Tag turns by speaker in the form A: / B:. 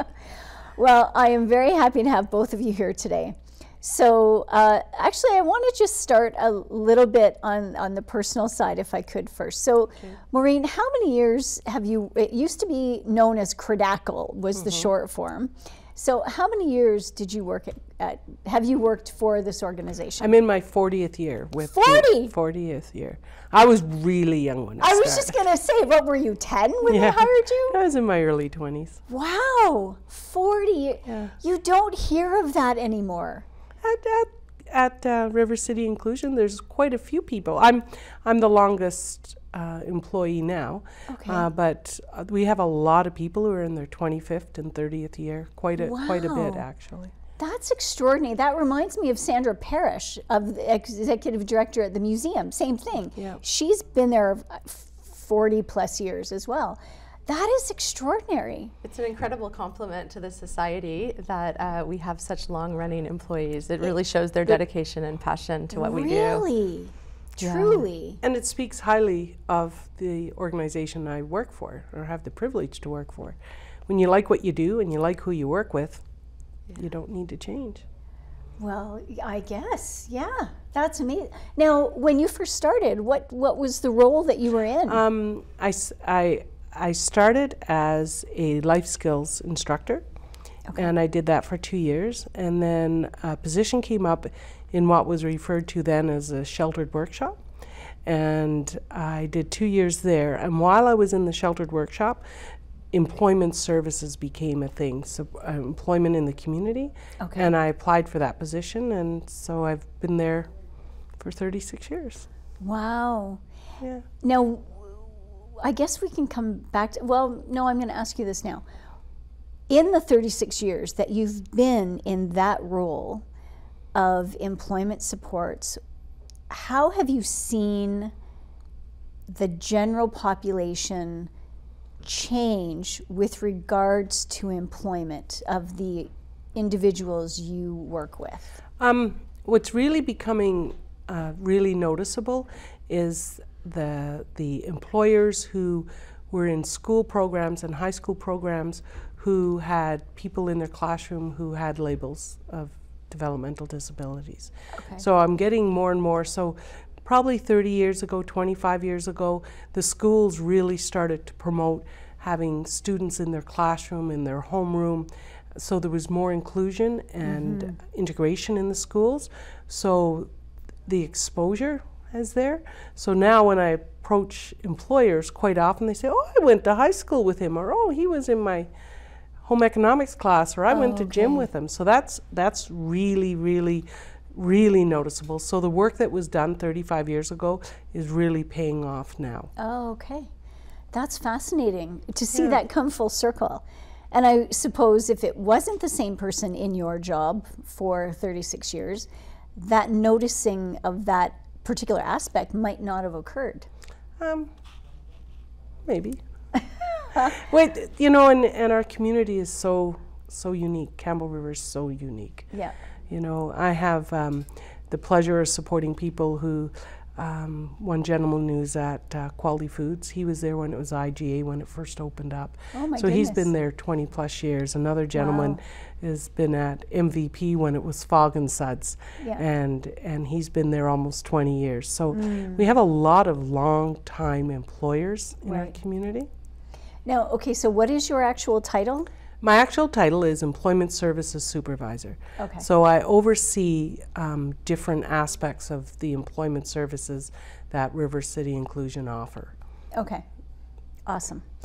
A: Well, I am very happy to have both of you here today. So, uh, actually, I want to just start a little bit on, on the personal side, if I could first. So, Maureen, how many years have you? It used to be known as CRIDACL, was the short form. So, how many years did you work at? at have you worked for this organization?
B: I'm in my 40th year with the
A: 40?
B: 40th year. I was really young when I,
A: I was
B: started.
A: just gonna say, what were you, ten when they hired you?
B: I was in my early 20s.
A: Wow, forty.
B: Yeah.
A: You don't hear of that anymore.
B: At, at, at uh, Rivercity Inclusion, there's quite a few people. I'm I'm the longest uh, employee now,
A: Okay.
B: uh, but uh, we have a lot of people who are in their 25th and 30th year. Quite a quite a bit actually.
A: That's extraordinary. That reminds me of Sandra Parrish, of the executive director at the museum. Same thing.
B: Yeah.
A: She's been there uh, 40 plus years as well. That is extraordinary.
C: It's an incredible compliment to the society that uh, we have such long-running employees. It really shows their dedication and passion to what we do.
A: really? Truly.
B: And it speaks highly of the organization I work for or have the privilege to work for. When you like what you do and you like who you work with, you don't need to change.
A: Well, I guess. Yeah. That's amazing. Now, when you first started, what, what was the role that you were in?
B: Um, I, s- I- I started as a life skills instructor, and I did that for two years. And then a position came up in what was referred to then as a sheltered workshop. And I did two years there. And while I was in the sheltered workshop, employment services became a thing, so uh, employment in the community.
A: Okay.
B: And I applied for that position, and so I've been there for 36 years.
A: wow.
B: Yeah.
A: Now, I guess we can come back to, well, no, I'm going to ask you this now. In the 36 years that you've been in that role of employment supports, how have you seen the general population change with regards to employment of the individuals you work with?
B: Um, what's really becoming uh, really noticeable is the the employers who were in school programs and high school programs who had people in their classroom who had labels of developmental disabilities.
A: Okay.
B: So I'm getting more and more. So probably 30 years ago, 25 years ago, the schools really started to promote having students in their classroom, in their homeroom. So there was more inclusion and mm-hmm. integration in the schools. So the exposure is there. So now when I approach employers, quite often they say, "Oh, I went to high school with him," or "Oh, he was in my home economics class," or "I went to oh,
A: gym
B: with him." So that's that's really, really, really noticeable. So the work that was done 35 years ago is really paying off now.
A: Oh, okay. That's fascinating to see that come full circle. And I suppose if it wasn't the same person in your job for 36 years, that noticing of that particular aspect might not have occurred.
B: Um, maybe. Wait, you know, and, and our community is so so unique. Campbell River is so unique.
A: Yeah.
B: You know, I have um, the pleasure of supporting people who. Um, one gentleman who's at uh, Quality Foods, he was there when it was IGA when it first opened up.
A: Oh my
B: so he's been there 20 plus years. Another gentleman
A: Wow.
B: has been at MVP when it was Fog and Suds,
A: Yeah.
B: and and he's been there almost 20 years. So
A: Mm.
B: we have a lot of long time employers in our community.
A: Now, okay, so what is your actual title?
B: My actual title is Employment Services Supervisor.
A: Okay.
B: So I oversee um, different aspects of the employment services that Rivercity Inclusion offer.
A: Okay. Awesome.